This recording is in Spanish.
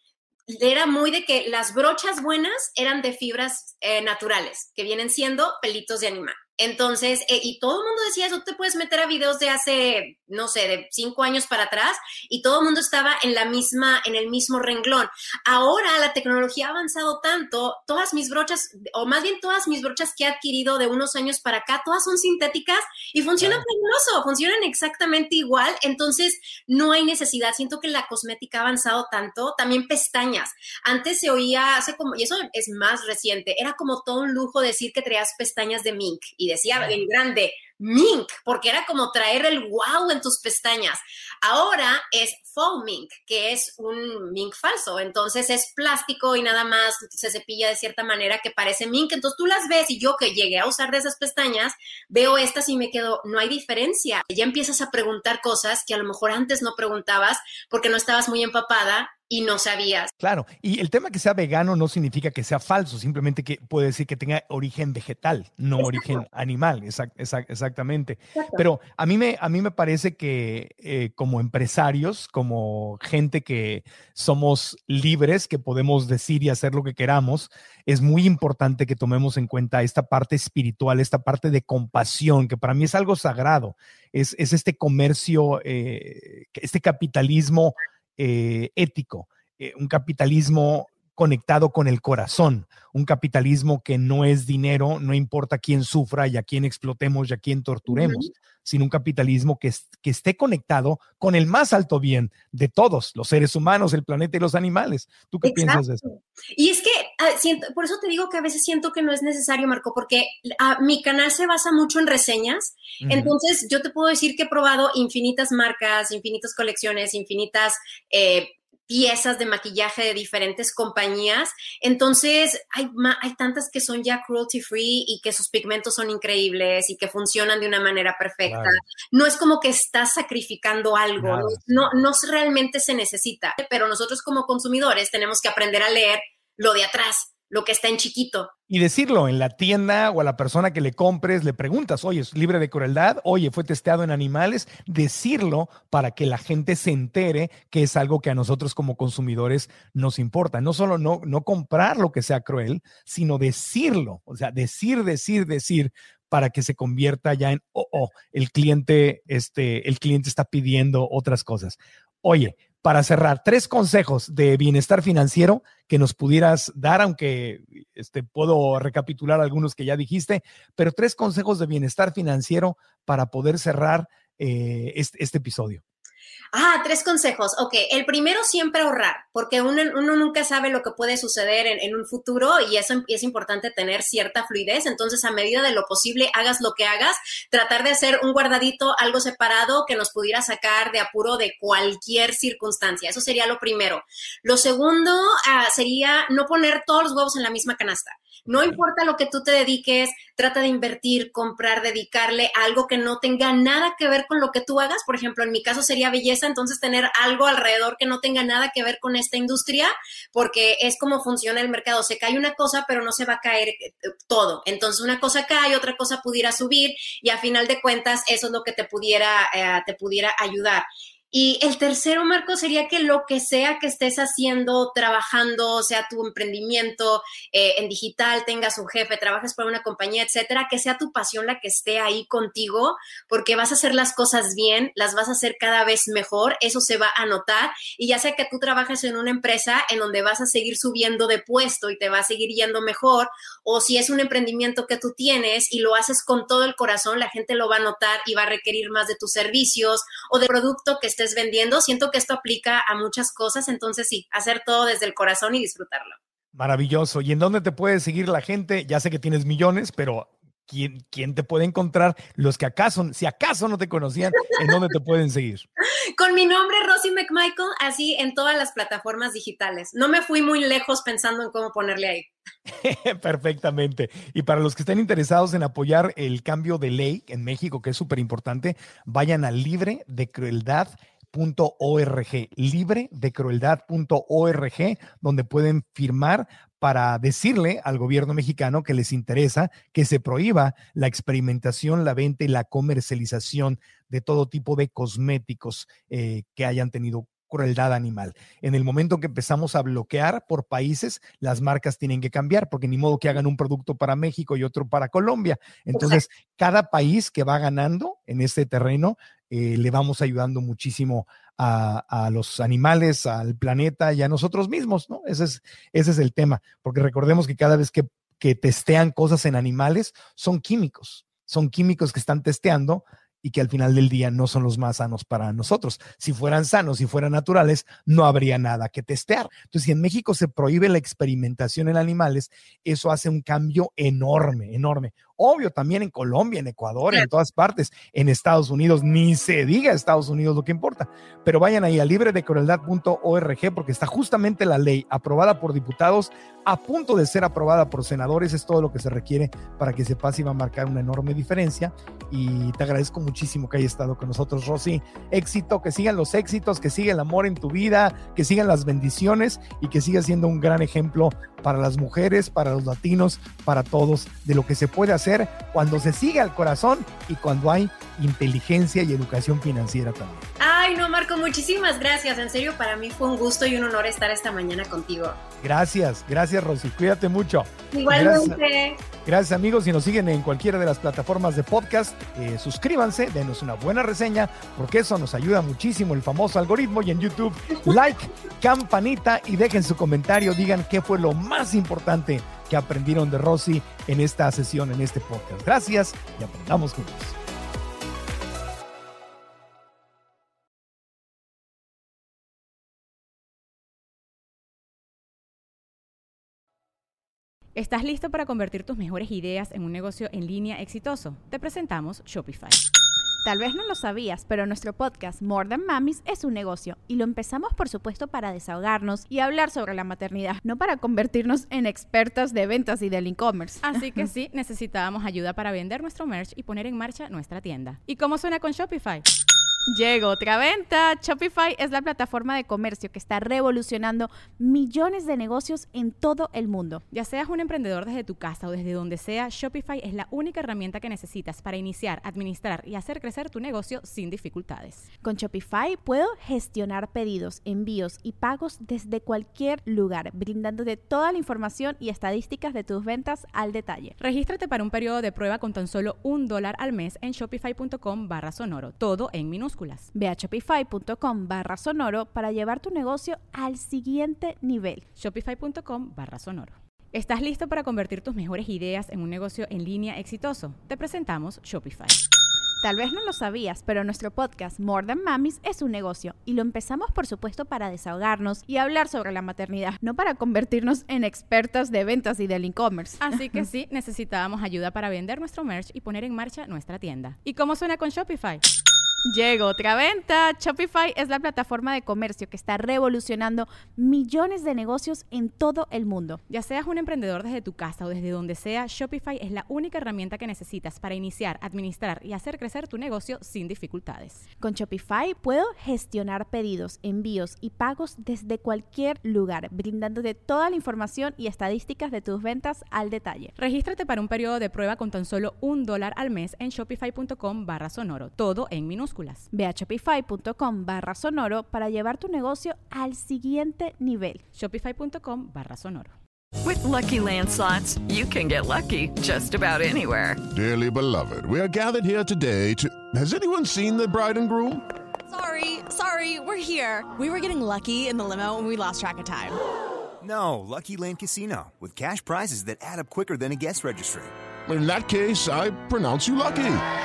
era muy de que las brochas buenas eran de fibras eh, naturales, que vienen siendo pelitos de animal. Entonces, eh, y todo el mundo decía eso, te puedes meter a videos de hace, no sé, de cinco años para atrás, y todo el mundo estaba en la misma, en el mismo renglón. Ahora la tecnología ha avanzado tanto, todas mis brochas, o más bien todas mis brochas que he adquirido de unos años para acá, todas son sintéticas y funcionan fabuloso, funcionan exactamente igual. Entonces, no hay necesidad. Siento que la cosmética ha avanzado tanto. También pestañas. Antes se oía, hace como, y eso es más reciente, era como todo un lujo decir que traías pestañas de mink y decía en grande, mink, porque era como traer el wow en tus pestañas. Ahora es faux mink, que es un mink falso. Entonces es plástico y nada más se cepilla de cierta manera que parece mink. Entonces tú las ves y yo que llegué a usar de esas pestañas, veo estas y me quedo, no hay diferencia. Ya empiezas a preguntar cosas que a lo mejor antes no preguntabas porque no estabas muy empapada y no sabías. Claro, y el tema que sea vegano no significa que sea falso, simplemente que puede decir que tenga origen vegetal, no origen animal, exactamente. Pero a mí me, a mí me parece que eh, como empresarios, como gente que somos libres, que podemos decir y hacer lo que queramos, es muy importante que tomemos en cuenta esta parte espiritual, esta parte de compasión, que para mí es algo sagrado, es, este comercio, eh, este capitalismo eh, ético, eh, un capitalismo conectado con el corazón, un capitalismo que no es dinero, no importa quién sufra y a quién explotemos y a quién torturemos, sino un capitalismo que, que, esté conectado con el más alto bien de todos, los seres humanos, el planeta y los animales. ¿Tú qué piensas de eso? Y es que siento, por eso te digo que a veces siento que no es necesario, Marco, porque ah, mi canal se basa mucho en reseñas. Entonces, yo te puedo decir que he probado infinitas marcas, infinitas colecciones, infinitas eh, piezas de maquillaje de diferentes compañías. Entonces, hay, hay tantas que son ya cruelty free y que sus pigmentos son increíbles y que funcionan de una manera perfecta. No es como que estás sacrificando algo, no, no realmente se necesita, pero nosotros como consumidores tenemos que aprender a leer lo de atrás lo que está en chiquito. Y decirlo en la tienda o a la persona que le compres, le preguntas, oye, ¿es libre de crueldad? Oye, ¿fue testeado en animales? Decirlo para que la gente se entere que es algo que a nosotros como consumidores nos importa. No solo no, no comprar lo que sea cruel, sino decirlo. O sea, decir, decir, decir para que se convierta ya en, oh, oh, el cliente, este, el cliente está pidiendo otras cosas. Oye, para cerrar, tres consejos de bienestar financiero que nos pudieras dar, aunque este, puedo recapitular algunos que ya dijiste, pero tres consejos de bienestar financiero para poder cerrar eh, este, este episodio. Ah, tres consejos. Ok, el primero siempre ahorrar, porque uno, nunca sabe lo que puede suceder en, un futuro y eso es importante tener cierta fluidez. Entonces, a medida de lo posible, hagas lo que hagas, tratar de hacer un guardadito, algo separado que nos pudiera sacar de apuro de cualquier circunstancia. Eso sería lo primero. Lo segundo ah, sería no poner todos los huevos en la misma canasta. No importa lo que tú te dediques, trata de invertir, comprar, dedicarle algo que no tenga nada que ver con lo que tú hagas. Por ejemplo, en mi caso sería belleza, entonces tener algo alrededor que no tenga nada que ver con esta industria, porque es como funciona el mercado. Se cae una cosa, pero no se va a caer eh, todo. Entonces una cosa cae, otra cosa pudiera subir y a final de cuentas eso es lo que te pudiera, eh, te pudiera ayudar. Y el tercero, Marco, sería que lo que sea que estés haciendo, trabajando, sea tu emprendimiento eh, en digital, tengas un jefe, trabajes para una compañía, etcétera, que sea tu pasión la que esté ahí contigo, porque vas a hacer las cosas bien, las vas a hacer cada vez mejor, eso se va a notar. Y ya sea que tú trabajes en una empresa en donde vas a seguir subiendo de puesto y te va a seguir yendo mejor, o si es un emprendimiento que tú tienes y lo haces con todo el corazón, la gente lo va a notar y va a requerir más de tus servicios o de producto que estés vendiendo. Siento que esto aplica a muchas cosas, entonces sí, hacer todo desde el corazón y disfrutarlo. Maravilloso. ¿Y en dónde te puede seguir la gente? Ya sé que tienes millones, pero ¿quién, quién te puede encontrar? Los que acaso, si acaso no te conocían, ¿en dónde te pueden seguir? Con mi nombre, Rosy McMichael, así en todas las plataformas digitales. No me fui muy lejos pensando en cómo ponerle ahí. Perfectamente. Y para los que estén interesados en apoyar el cambio de ley en México, que es súper importante, vayan a libre de crueldad .org, libre de crueldad.org, donde pueden firmar para decirle al gobierno mexicano que les interesa que se prohíba la experimentación, la venta y la comercialización de todo tipo de cosméticos eh, que hayan tenido crueldad animal. En el momento que empezamos a bloquear por países, las marcas tienen que cambiar, porque ni modo que hagan un producto para México y otro para Colombia. Entonces, cada país que va ganando en este terreno, eh, le vamos ayudando muchísimo a, los animales, al planeta y a nosotros mismos, ¿no? Ese es, ese es el tema, porque recordemos que cada vez que, que testean cosas en animales, son químicos, son químicos que están testeando y que al final del día no son los más sanos para nosotros. Si fueran sanos, si fueran naturales, no habría nada que testear. Entonces, si en México se prohíbe la experimentación en animales, eso hace un cambio enorme, enorme. Obvio, también en Colombia, en Ecuador, en todas partes, en Estados Unidos, ni se diga Estados Unidos lo que importa. Pero vayan ahí a libredecrueldad.org porque está justamente la ley aprobada por diputados a punto de ser aprobada por senadores. Es todo lo que se requiere para que se pase y va a marcar una enorme diferencia. Y te agradezco muchísimo que hayas estado con nosotros, Rosy. Éxito, que sigan los éxitos, que siga el amor en tu vida, que sigan las bendiciones y que siga siendo un gran ejemplo para las mujeres, para los latinos, para todos, de lo que se puede hacer cuando se sigue al corazón y cuando hay inteligencia y educación financiera también. Ay, no, Marco, muchísimas gracias. En serio, para mí fue un gusto y un honor estar esta mañana contigo. Gracias, gracias, Rosy. Cuídate mucho. Igualmente. Gracias, amigos. Si nos siguen en cualquiera de las plataformas de podcast, eh, suscríbanse, denos una buena reseña, porque eso nos ayuda muchísimo el famoso algoritmo. Y en YouTube, like, campanita y dejen su comentario. Digan qué fue lo más importante que aprendieron de Rosy en esta sesión, en este podcast. Gracias y aprendamos juntos. ¿Estás listo para convertir tus mejores ideas en un negocio en línea exitoso? Te presentamos Shopify. Tal vez no lo sabías, pero nuestro podcast More Than Mamis es un negocio y lo empezamos por supuesto para desahogarnos y hablar sobre la maternidad, no para convertirnos en expertas de ventas y del e-commerce. Así que sí, necesitábamos ayuda para vender nuestro merch y poner en marcha nuestra tienda. ¿Y cómo suena con Shopify? Llegó otra venta. Shopify es la plataforma de comercio que está revolucionando millones de negocios en todo el mundo. Ya seas un emprendedor desde tu casa o desde donde sea, Shopify es la única herramienta que necesitas para iniciar, administrar y hacer crecer tu negocio sin dificultades. Con Shopify puedo gestionar pedidos, envíos y pagos desde cualquier lugar, brindándote toda la información y estadísticas de tus ventas al detalle. Regístrate para un periodo de prueba con tan solo un dólar al mes en shopify.com barra sonoro, todo en minúsculas Ve a shopify.com barra sonoro para llevar tu negocio al siguiente nivel. Shopify.com barra sonoro. ¿Estás listo para convertir tus mejores ideas en un negocio en línea exitoso? Te presentamos Shopify. Tal vez no lo sabías, pero nuestro podcast More Than Mamis es un negocio y lo empezamos por supuesto para desahogarnos y hablar sobre la maternidad, no para convertirnos en expertas de ventas y del e-commerce. Así que sí, necesitábamos ayuda para vender nuestro merch y poner en marcha nuestra tienda. ¿Y cómo suena con Shopify? Llegó otra venta. Shopify es la plataforma de comercio que está revolucionando millones de negocios en todo el mundo. Ya seas un emprendedor desde tu casa o desde donde sea, Shopify es la única herramienta que necesitas para iniciar, administrar y hacer crecer tu negocio sin dificultades. Con Shopify puedo gestionar pedidos, envíos y pagos desde cualquier lugar, brindándote toda la información y estadísticas de tus ventas al detalle. Regístrate para un periodo de prueba con tan solo un dólar al mes en shopify.com barra sonoro, todo en minúsculas Ve a shopify.com barra sonoro para llevar tu negocio al siguiente nivel. Shopify.com barra sonoro. With lucky landslots, you can get lucky just about anywhere. Dearly beloved, we are gathered here today to. Has anyone seen the bride and groom? Sorry, sorry, we're here. We were getting lucky in the limo and we lost track of time. No, Lucky Land Casino, with cash prizes that add up quicker than a guest registry. In that case, I pronounce you lucky.